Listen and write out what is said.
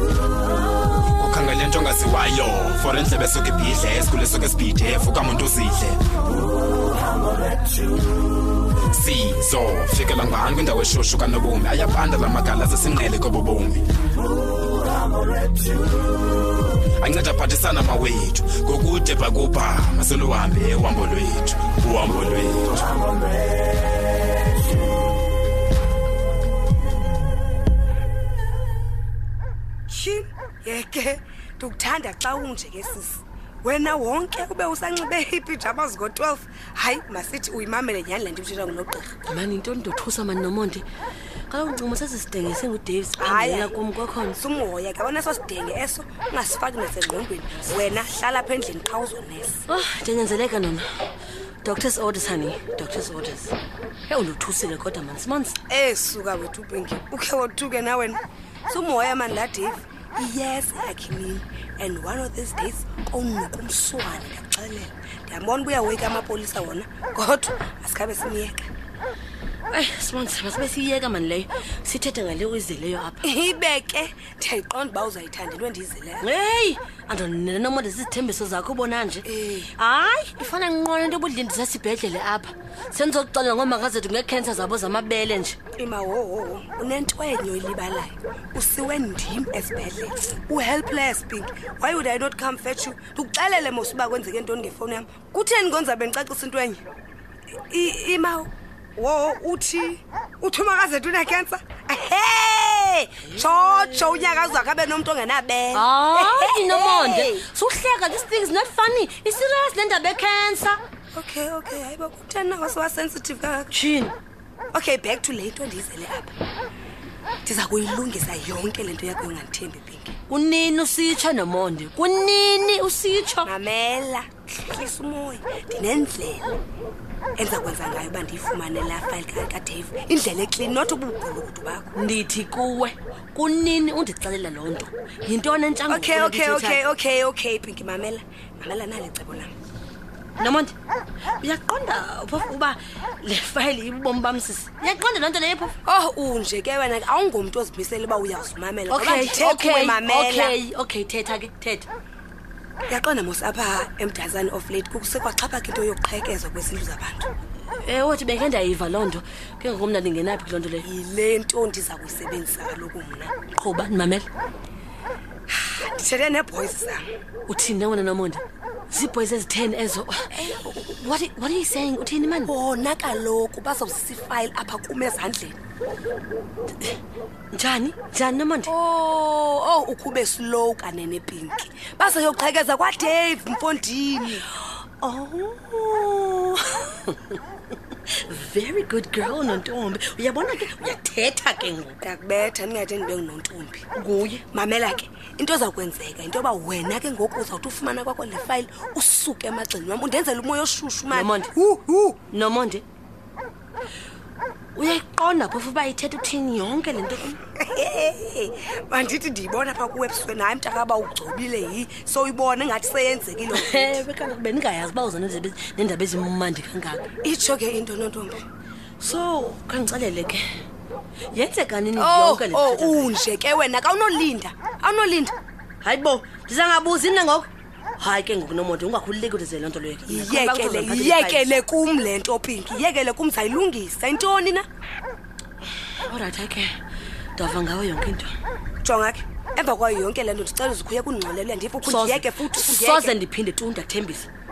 ukhangele nto ongaziwayo for endlebe esuke ibhidle esikhule esuke esibhidef ukamuntu uzidle sizofikela ngani kwindawo eshushu kanobomi ayabanda la magala zesinqele kobobomi anceda aphathisana mawethu ngokude bhakubha maseluhambe uhambo lwethu uhambo lwethu tyhini yeke ndikuthanda xa unje ke sisi wena wonke ube usanxibe iipijamas ngo-12 hayi masithi uyimamele nyhani le nto utshitsha ngunogqirha mani yintoni ndothusa mani nomonde xa ucinga sesisidenge singudavis Hayi, angela hayi. kum kwakhona sumhoya ke aboneso sidenge eso ungasifaki nasengqondweni wena hlala apha endlini xa uzonesa oh ndenyanzeleka nona doctor's orders honey doctor's orders ewu ndothusile kodwa mani simanzi esuka wethu ubhinki ukhe wothuke na wena sumhoya mani laa dave iyeza yakhe mini and one of these days kowunokumswane ndakuxelela ndiyambona uba uyawoyika amapolisa wona kodwa masikhabe simyeka eyi simanzi Eh, masibe siyiyeka mani leyo sithethe ngale uyizeleyo apha ibeke ndiyayiqonda uba uzayithandelwe ndiyizeleyo heyi andonenomonde zizithembiso zakho ubona nje Eh. hayi ifana nqona into obudlindisesibhedlele apha senizokuxelela ngoomaka zethu ngeekhensa zabo zamabele nje imawowowo unento enye oyilibalayo usiwe ndim esibhedlele uhelpless pink why would i not come fetch you ndikuxelele mos uba kwenzeke ntoni ngefowuni yam kutheni konzabe ndicacisa into enye I- imawo wo uthi uthi umakazethu unekensa he tshotsho unyaka uzakho abe nomntu ongenabele hayi nomonde suhleka this thing is not funny iserious le ndaba ekhensa okay okay hayi bakutheni nangosowasensitive kangako tshini okay back to le nto ndiyizele apha ndiza kuyilungisa yonke le nto yakho yongandithembi pinki kunini usitsho nomonde kunini usitsho mamela hlisa umoya ndinendlela endiza kwenza ngayo uba ndiyifumane laa fayile ka- kadave indlela eklini not ububhulukudu bakho ndithi kuwe kunini undixelela loo nto yintoni entlango okay okay okay okay okay pinki mamela mamela nali cebo lam nomonde uyaqonda phofu uba le fayile ibubomi bamsisi uyaqonda loo nto leyo phofu oh unje ke wena ke awungomntu ozimisele uba uyawuzimamela ngoba okay ndithe kuwe okay mamela okay okay thetha ke thetha yaqonda mos apha emdazane of late kusekwaxhaphaka into yoqhekezwa kwezindlu zabantu ewothi beke ndayiva loo nto ke ngoku mna ndingenaphi kuloo nto leyo yile nto ndiza kuyisebenzisa kaloku mna qhuba ndimamele ndithethe neeboys zam uthini wena nomonde ziibhoys ezitheni ezo what, are- what are you saying uthini mani bona kaloku bazawusisa ifayile apha kum ezandleni njani njani nomonde oh ow ukhube slow kanene pinki bazayoqhekeza kwadave mfondini oh very good girl nontombi uyabona ke uyathetha ke ngoku ndakubetha ndingade ndibe ngunontombi nguye mamela ke into eza kwenzeka into yoba wena ke ngoku uzawuthi ufumana kwakho le fayile usuke emagxini wam undenzela umoya oshushu mani Nomonde. nomonde uyayiqonda phofu uba ithetha uthini yonke le nto kum Hey, mandithi Eh, ndiyibona phaa kuwebsweni hayi mntakaba ugcobile yi so uyibone ngathi seyenzekile ewe kaloku bendingayazi uba uza neendaba ezi- neendaba ezimandi kangaka itsho ke into nontombi so khandicelele ke yenzeka nini oh yonke le oh nto khathazayo? unje ke wena kawunolinda awunolinda hayi bo ndizangabuzi mna ngoku hayi ke ngoku nomonde ungakhululeki ndizele loo nto leyo ke. Uyakhomba ukuthi yiyekele yiyekele uzandiphathela ifayifi. kum le nto pinki yiyekele kum zayilungisa yintoni na olrayithi hayi ke ndava ngawo yonke into jonga ke emva kwayo yonke le nto ndicela uzikhuye kundingcolele ndive Soze- ukhundiyeke futhi soze ndiphinde tu ndiyakuthembisa